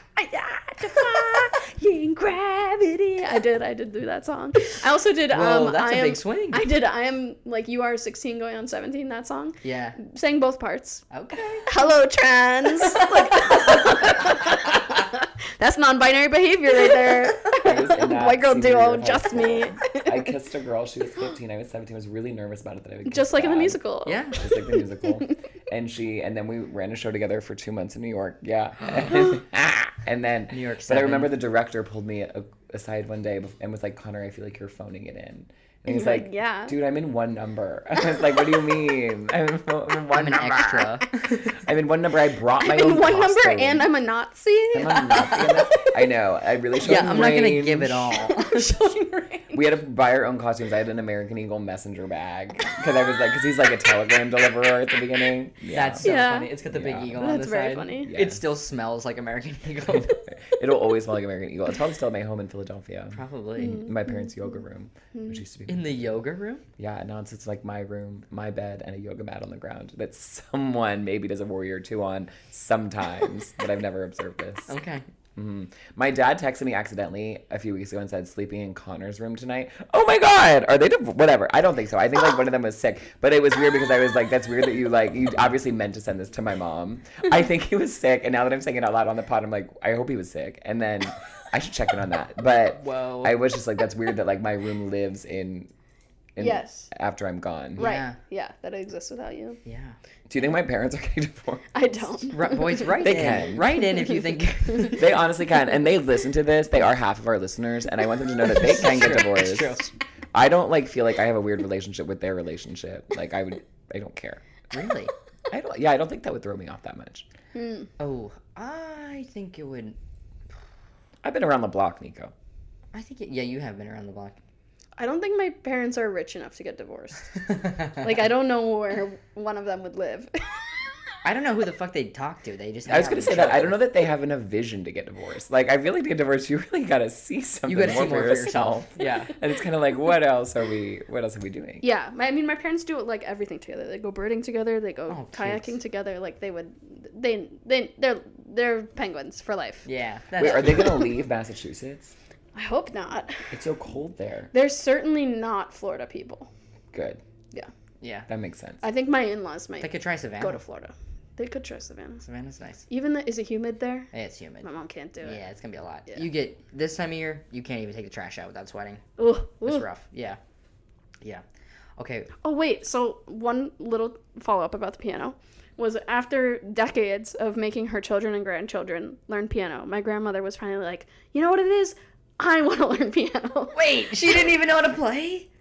Defying gravity. I did. I did do that song. I also did. Whoa, um, that's I a am, big swing. I did. I am like you are sixteen going on seventeen. That song yeah. sang both parts. Okay. Hello, trans. Like- that's non-binary behavior right I was there. in that Boy girl senior year duo, of high just school. me. I kissed a girl. She was 15. I was 17. I was really nervous about it. That I would kiss Just like in the Dad. musical. Yeah. Just like the musical. and she and then we ran a show together for two months in New York. Yeah. and then New York But I remember seven. the director pulled me a, aside one day bef- and was like, Connor, I feel like you're phoning it in. And he's you're like, like, "Yeah." dude, I'm in one number. I was like, what do you mean? I'm, in fo- I'm in one I'm an number. extra. I'm in one number. I brought my own In one number, costume. and I'm a Nazi. I'm a Nazi in this. I know. I really showed yeah, I'm not going to range. give it all. We had to buy our own costumes. I had an American Eagle messenger bag because I was like, because he's like a telegram deliverer at the beginning. Yeah. That's so Yeah. funny. It's got the Yeah. big eagle on That's the very side. funny. It still smells like American eagle. It'll always smell like American Eagle. It's probably still at my home in Philadelphia, Probably. Hmm. in my parents' yoga room, which used to be In the yoga room? yeah. Now it's, it's like my room, my bed, and a yoga mat on the ground that someone maybe does a warrior two on sometimes, but I've never observed this. Okay. Mhm. My dad texted me accidentally a few weeks ago and said sleeping in Connor's room tonight. Oh my god, are they div- whatever? I don't think so. I think like one of them was sick, but it was weird because I was like, that's weird that you like you obviously meant to send this to my mom. I think he was sick, and now that I'm saying it out loud on the pod, I'm like, I hope he was sick, and then I should check in on that. But Whoa. I was just like, that's weird that like my room lives in. in Yes. After I'm gone. Right. Yeah. Yeah. that exists without you. Yeah. Do you think my parents are getting divorced? I don't. R- boys, write They in. can. Write in if you think. They honestly can, and they listen to this. They are half of our listeners, and I want them to know that they can get divorced. True. I don't like feel like I have a weird relationship with their relationship. Like I would, I don't care. Really? I don't. Yeah, I don't think that would throw me off that much. Hmm. Oh, I think it would. I've been around the block, Nico. I think it, yeah, you have been around the block. I don't think my parents are rich enough to get divorced. Like I don't know where one of them would live. I don't know who the fuck they talk to. They just. I was gonna say that I don't know that they have enough vision to get divorced. Like I feel like to get divorced, you really gotta see something. You gotta more see more for yourself. yeah. and it's kind of like, what else are we? What else are we doing? yeah, my, I mean my parents do like everything together. They go birding together. They go Oh, kayaking cute. together. Like they would, they they they're they're penguins for life. Yeah. That's Wait, are they gonna leave Massachusetts? I hope not. It's so cold there. They're certainly not Florida people. Good, Yeah. that makes sense. I think my in-laws might They could try go Savannah. to Florida. They could try Savannah. Savannah's nice. Even though is it humid there? Hey, it's humid. My mom can't do it. Yeah, it's gonna be a lot. You get this time of year, you can't even take the trash out without sweating. Ooh, It's ooh. rough. Yeah. Yeah. Okay. Oh wait, so one little follow up about the piano was after decades of making her children and grandchildren learn piano, my grandmother was finally like, you know what it is? I want to learn piano. Wait, she didn't even know how to play.